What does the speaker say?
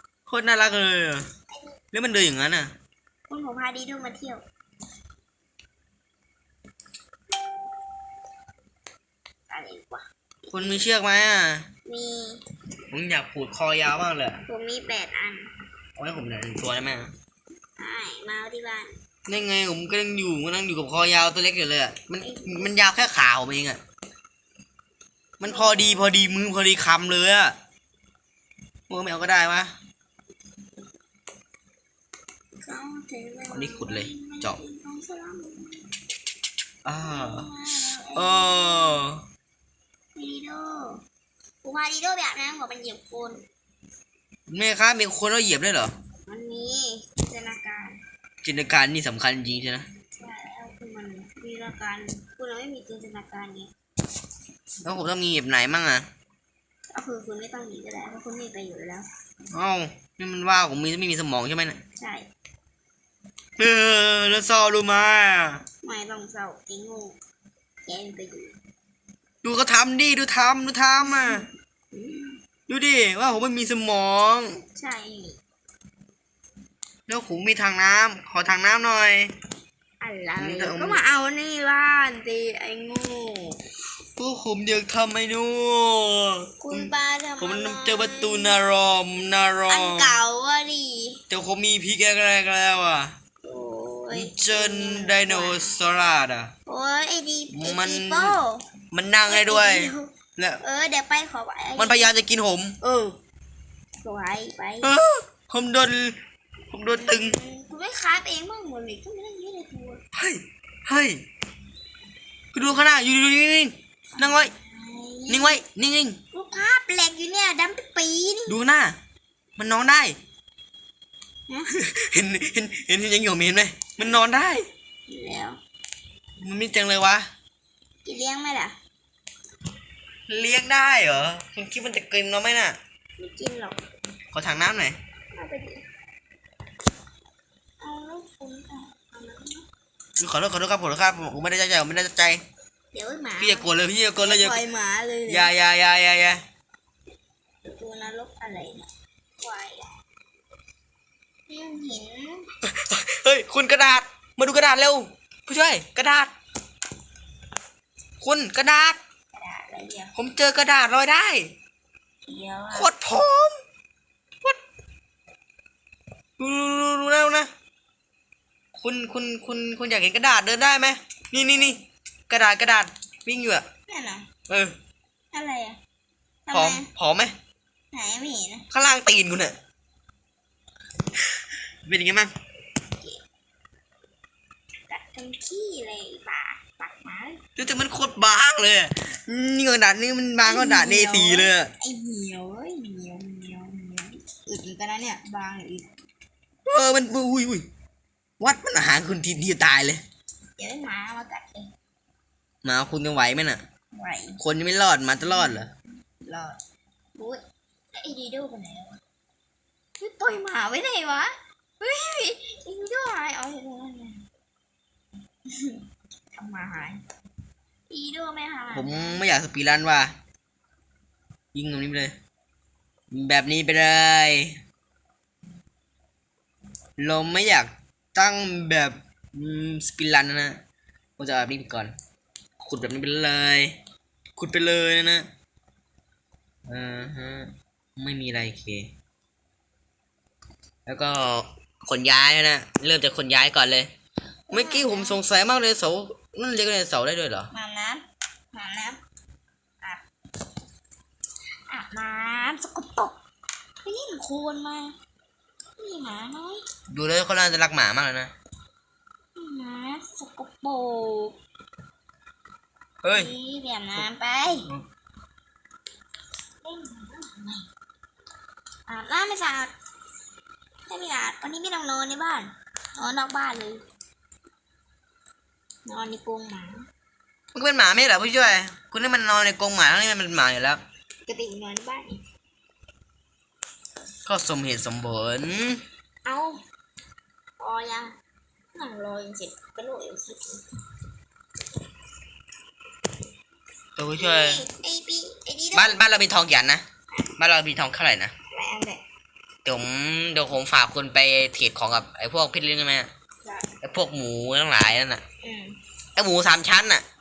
โคตรน่ารักเลยอะแล้วมันเดินอย่างนั้นอะคุณผมพาดีดูมาเที่ยว อะไรวะคุณมีเชือกไหมอะมีผมอยากผูกคอยาวมากเลยอะผมมีแปดอันเอาให้ผมหน่อยหนึ่งตัวได้ไหมอะใช่มาเอาที่บ้านนี่ไงผมก็ยังอยู่ก็นั่งอยู่กับคอยาวตัวเล็กอยู่เลยอะมันมันยาวแค่ขาผมเองอะมันพอดีพอดีมือพอดีคำเลยอะ โอ้ไม่เอาก็ได้วะเขาถึงเวลาอันนี้ขุดเลยเจาะของสลัมอ่าเออดีโดผมพาดีโดแบบนั้นบอกมันเหยียบคนแม่ครับมีคนเราเหยียบได้วยเหรอ มันมีจินตนาการ จินตนาการนี่สำคัญจริงใช่ไหมใช่แล้วคือมันมีจินตนาการคุณเราไม่มีจินตนาการไงแล้วผมต้องมีเหยียบไหนมั่งอะก็ คือคุณไม่ต้องหนีก็ได้เพราะคุณมีไปอยู่แล้ว เอ้านี่มันว่าผมมีไม่มีสมองใช่ไหมเนี่ยใช่ เออแล้วเศร้ารู้ไหมไม่ต้องเศร้าไอ้โง่แกมีไปอยู่ดูเขาทำดิดูทำดูทำอะดูดิว่าผมไม่มีสมอง ใช่ แล้วผมมีทางน้ำขอทางน้ำหน่อย อะไรผมจะเอาก็มาเอานี่บ้านสิไอ้โง่ พวกผมอยากทำไอ้นู่นคุณป้าทำผมอะไรเจอประตูนารอมนารออันมเก่าอะดิแต่ผมมีพีกแรกๆแล้วอะโอ้ยเจนไดโนเสาร์อะ โอ้ยไอ้ดีไอ้มันปีโป้มันนั่งได้ด้วยไอ้ปีโป้แล้วเออเดี๋ยวไปขอไปมันพยายามจะกินผมเออสวยไปเออผมโดนผมโดนตึงคุณไม่คราฟเองบ้างหมดเลยก็ไม่ได้ยืดเลยตัวเฮ้ยเฮ้ยไปดูข้างหน้าอยู่อยู่นิ่งๆ นั่งไว้ นิ่งไว้ นิ่งรูปภาพเหล็กอยู่เนี่ยดำเป็นปีนี่ๆดูหน้า มันนอนได้นะเห็นเห็นเห็นเห็นยังอยู่เห็นไหมมันนอนได้แล้ว มันไม่จังเลยวะกินเลี้ยงไหมล่ะ เลี้ยงได้เหรอ คุณคิดมันจะกินเราไหมน่ะ ไม่กินหรอก ขอถังน้ำหน่อยเอาไปดิเอาลูกคุณเอาเอาน้ำขอโทษขอโทษครับขอโทษครับผมไม่ได้ใจผมไม่ได้ใจ เดี๋ยวไอ้หมาพี่อย่าโกรธเลยพี่อย่าโกรธเลยอย่าปล่อยหมาเลยอย่าอย่าอย่าอย่าอย่าตัวนรกอะไรเนี่ยควายอะยังเห็นเฮ้ยคุณกระดาษมาดูกระดาษเร็วผู้ช่วยกระดาษ คุณกระดาษ กระดาษอะไรเดียวผมเจอกระดาษลอยได้เดียวโคอะตรพร้อมวัดดูดูดูแล้วนะ คุณคุณคุณคุณอยากเห็นกระดาษเดินได้ไหมนี่นี่นี่ก ระดาษกระดาษวิ่งอยู่อะนั่นเหรอเอออะไรอะทำผอมไมผอมไหมไหนไม่เห็นนะข้างล่างตีนคุณอะเป็นยังไงบ้างกัดจนขี้เลยปากปากหมาเลยดูแต่มันโคตรบางเลยอะนี่กระดาษนี่มันบางกว่ากระดาษ A สีเลยอะไอเหี่ยวเอ้ยเหี่ยวเหี่ยวเหี่ยวอึดเหมือนกันนะเนี่ยบางอีกเออมันอุ้ยอุ้ยวัดมันอาหารคุณทีเดียวตายเลย เดี๋ยวไอ้หมามากัดเอง หมาคุณจะไหวไหมน่ะ ไหวคนยังไม่รอดหมาจะรอดเหรอรอดอุ้ยแล้วไอ้ดีโดไปไหนแล้ววะเฮ้ยปล่อยหมาไว้ไหนวะเฮ้ยไอ้ดีโดหายเอาอยู่ตรงนั้นไงทำหมาหายอีโดไม่หายผมไม่อยากสปีรันว่ะยิงตรงนี้ไปเลย แบบนี้ไปเลยเราไม่อยากตั้งแบบอืมสปีรันนะนะเราจะเอาแบบนี้ไปก่อน ขุดแบบนี้ไปเลยขุดไปเลยนะนะอ่าฮะไม่มีอะไรโอเค แล้วก็ขนย้ายนะเริ่มจากขนย้ายก่อนเลย เมื่อกี้ผมสงสัยมากเลยเสานั่นเรียกว่าเสาได้ด้วยเหรอมาน้ำมาน้ำอาบอาบน้ำสกปรกไปเล่นโคลนมานี่หมาน้อยดูแล้วเขาน่าจะรักหมามากเลยนะนี่หมาสกปรก เฮ้ยนี่เบี่ยมน้ำไปเล่นน้ำทำไมอาบน้ำไม่สะอาดไม่มีอาบวันนี้ไม่ต้องนอนในบ้าน นอนนอกบ้านเลย นอนในกรงหมามันก็เป็นหมาไม่ใช่เหรอผู้ช่วย คุณนี่มันนอนในกรงหมาทั้งนี้มันเป็นหมาอยู่แล้วปกตินอนในบ้านเองก็สมเหตุสมผล เอาพอยังนั่งรอยังเสร็จกระโดดอยู่คิด เลยตัวผู้ช่วย ไอ้ปีไอ้ดีบ้านบ้านเรามีทองกี่อันนะ บ้านเรามีทองเท่าไหร่นะ หลายนั่นแหละเดี๋ยวผมเดี๋ยวผมฝากคุณไปเทรดของกับไอ้พวกเพชรเลี้ยงได้ไหมได้ไอ้พวกหมูทั้งหลายนั่นน่ะ อืม ไอ้หมูสามชั้นน่ะ